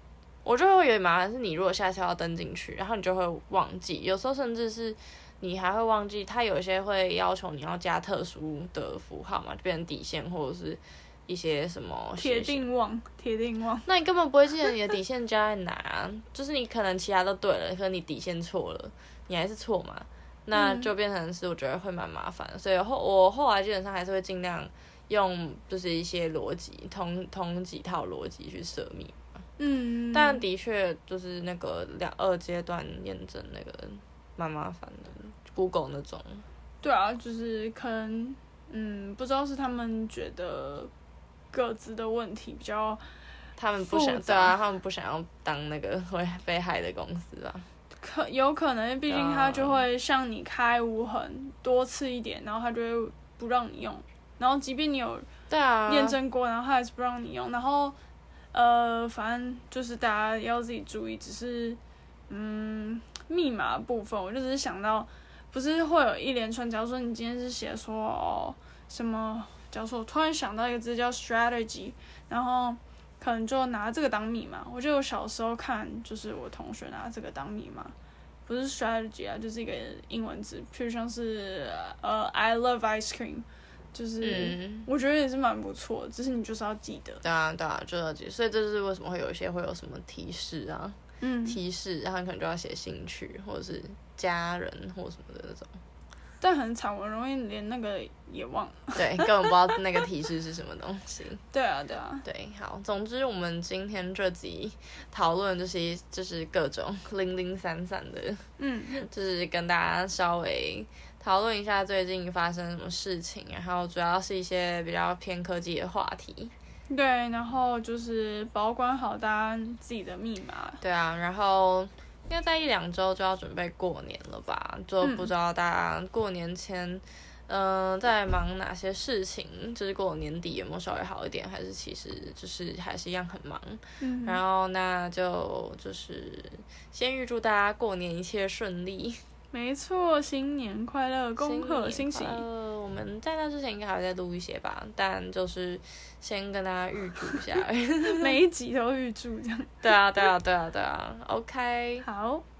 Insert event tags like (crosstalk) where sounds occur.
我就会有点麻烦。是你如果下次要登进去，然后你就会忘记，有时候甚至是你还会忘记，它有一些会要求你要加特殊的符号嘛，就变成底线或者是一些什么铁斜线定忘，铁定忘。那你根本不会记得你的底线加在哪，就是你可能其他都对了，可是你底线错了，你还是错嘛，那就变成是我觉得会蛮麻烦的，所以后我后来基本上还是会尽量用就是一些逻辑同同几套逻辑去设密，嗯，但的确就是那个两二阶段验证那个蛮麻烦的，Google 那种，对啊，就是可能，嗯，不知道是他们觉得各自的问题比较，他们不想复对杂啊，他们不想要当那个会被害的公司吧。可有可能，毕竟他就会向你开无痕多次一点，然后他就会不让你用，然后即便你有对啊，验证过，然后他还是不让你用，然后，呃，反正就是大家要自己注意，只是，嗯，密码的部分，我就只是想到，不是会有一连串，假如说你今天是写说哦什么，假如说我突然想到一个字叫 strategy，然后可能就拿这个当密码，我就我小时候看就是我同学拿这个当密码。不是 strategy 啊，就是一个英文字，譬如像是呃，I love ice cream，就是、嗯。我觉得也是蛮不错的，只是你就是要记得，对啊，对啊，就要记，所以这就是为什么会有一些会有什么提示啊，嗯提示，然后你可能就要写兴趣或者是家人或什么的那种，但很惨，我容易连那个也忘了。对，根本不知道那个提示是什么东西。对啊，对啊，对，好，总之我们今天这集讨论就是就是各种零零散散的，嗯，就是跟大家稍微讨论一下最近发生什么事情，然后主要是一些比较偏科技的话题。对，然后就是保管好大家自己的密码。对啊，然后应该在一两周就要准备过年了吧？就嗯不知道大家过年前，嗯、在忙哪些事情？就是过年底有没有稍微好一点，还是其实就是还是一样很忙？嗯，然后那就就是先预祝大家过年一切顺利，没错，新年快乐，恭贺新新年喜快。乐！我们在那之前应该还会再录一些吧，但就是先跟大家预祝一下。 (laughs) 每一集都预祝这样。对啊，对啊，对啊，对啊。OK，好，